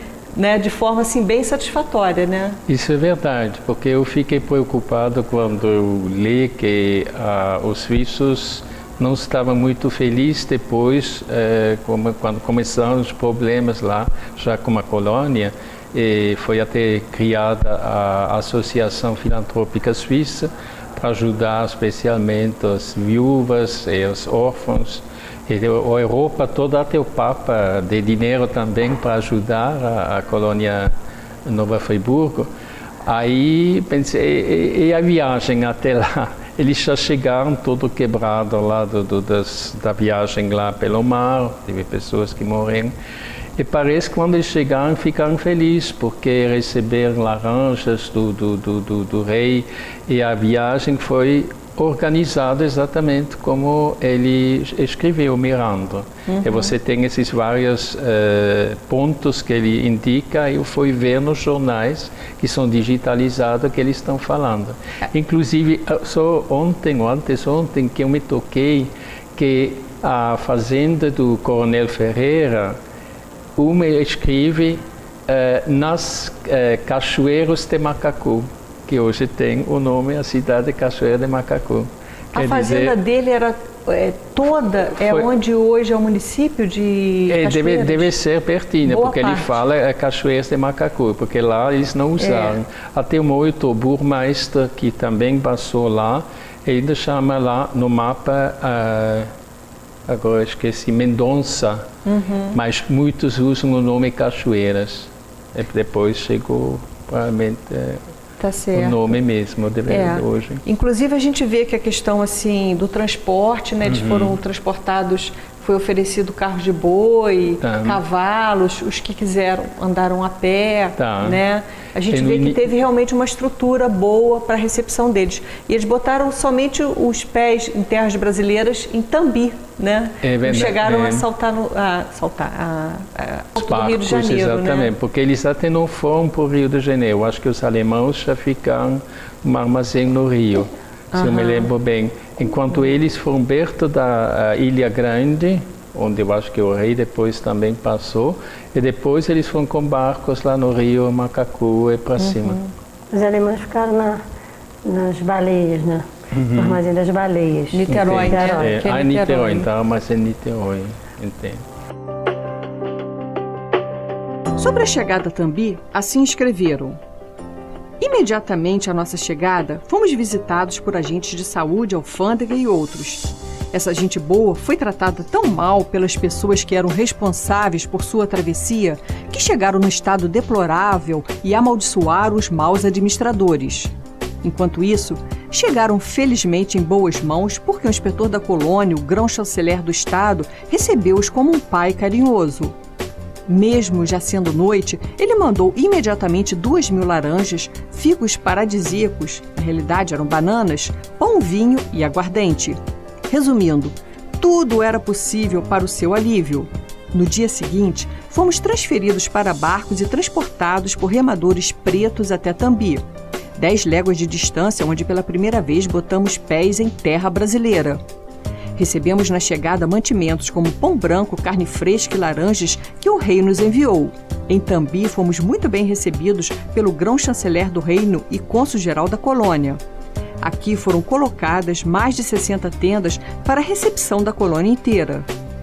né, de forma assim bem satisfatória, né? Isso é verdade, porque eu fiquei preocupado quando eu li que ah, os suíços não estavam muito felizes depois, eh, quando começaram os problemas lá, já com a colônia, e foi até criada a Associação Filantrópica Suíça para ajudar especialmente as viúvas e os órfãos a Europa toda até o Papa de dinheiro também para ajudar a, a colônia Nova Friburgo. Aí pensei, e, e, a viagem até lá? Eles já chegaram todo quebrado lá do, do, das, da viagem lá pelo mar, teve pessoas que morreram. E parece que quando eles chegaram ficaram felizes, porque receberam laranjas do, do, do, do, rei e a viagem foi organizado exatamente como ele escreveu, Miranda. Uhum. E você tem esses vários uh, pontos que ele indica eu fui ver nos jornais que são digitalizados que eles estão falando. Inclusive, eh, só ontem ou antes ontem que eu me toquei que a fazenda do Coronel Ferreira, uma escreve uh, nas uh, cachoeiras de Macacu que hoje tem o nome a cidade de Cachoeira de Macacu. A Quer fazenda dizer, dele era é, toda, é foi, onde hoje é o município de é, deve, deve ser pertinho, Boa porque parte. ele fala é Cachoeiras de Macacu, porque lá eles não usaram. É. Até o Moito Burmeister, que também passou lá, ainda chama lá no mapa, uh, agora esqueci, Mendonça, uhum. mas muitos usam o nome Cachoeiras. E depois chegou, provavelmente... Tá. O nome mesmo de é. hoje. Inclusive a gente vê que a questão assim do transporte, né, eles uhum. foram transportados foi oferecido carros de boi, tá. cavalos, os que quiseram andaram a pé, tá. né? A gente vê que teve realmente uma estrutura boa para a recepção deles. E eles botaram somente os pés em terras brasileiras em Tambi, né? É verdade, não chegaram é. a saltar no, a saltar a, a, a Rio de Janeiro, né? exatamente, né? porque eles até não foram para o Rio de Janeiro. Acho que os alemães já ficaram um armazém no Rio se eu me lembro bem. Enquanto eles foram perto da Ilha Grande, onde eu acho que o rei depois também passou, e depois eles foram com barcos lá no rio Macacu e para uhum. cima. Os alemães ficaram na, nas baleias, né? Uhum. No armazém das baleias. Niterói, Niterói. É, é, ah, Niterói, então armazém Niterói, entendo. Sobre a chegada a Tambi, assim escreveram. Imediatamente à nossa chegada, fomos visitados por agentes de saúde, alfândega e outros. Essa gente boa foi tratada tão mal pelas pessoas que eram responsáveis por sua travessia que chegaram no estado deplorável e amaldiçoaram os maus administradores. Enquanto isso, chegaram felizmente em boas mãos porque o inspetor da colônia, o grão-chanceler do estado, recebeu-os como um pai carinhoso. Mesmo já sendo noite, ele mandou imediatamente duas mil laranjas, figos paradisíacos, na realidade eram bananas, pão, vinho e aguardente. Resumindo, tudo era possível para o seu alívio. No dia seguinte, fomos transferidos para barcos e transportados por remadores pretos até Tambi, 10 léguas de distância, onde pela primeira vez botamos pés em terra brasileira. Recebemos na chegada mantimentos como pão branco, carne fresca e laranjas que o rei nos enviou. Em Tambi, fomos muito bem recebidos pelo grão-chanceler do reino e cônsul-geral da colônia. Aqui foram colocadas mais de 60 tendas para a recepção da colônia inteira.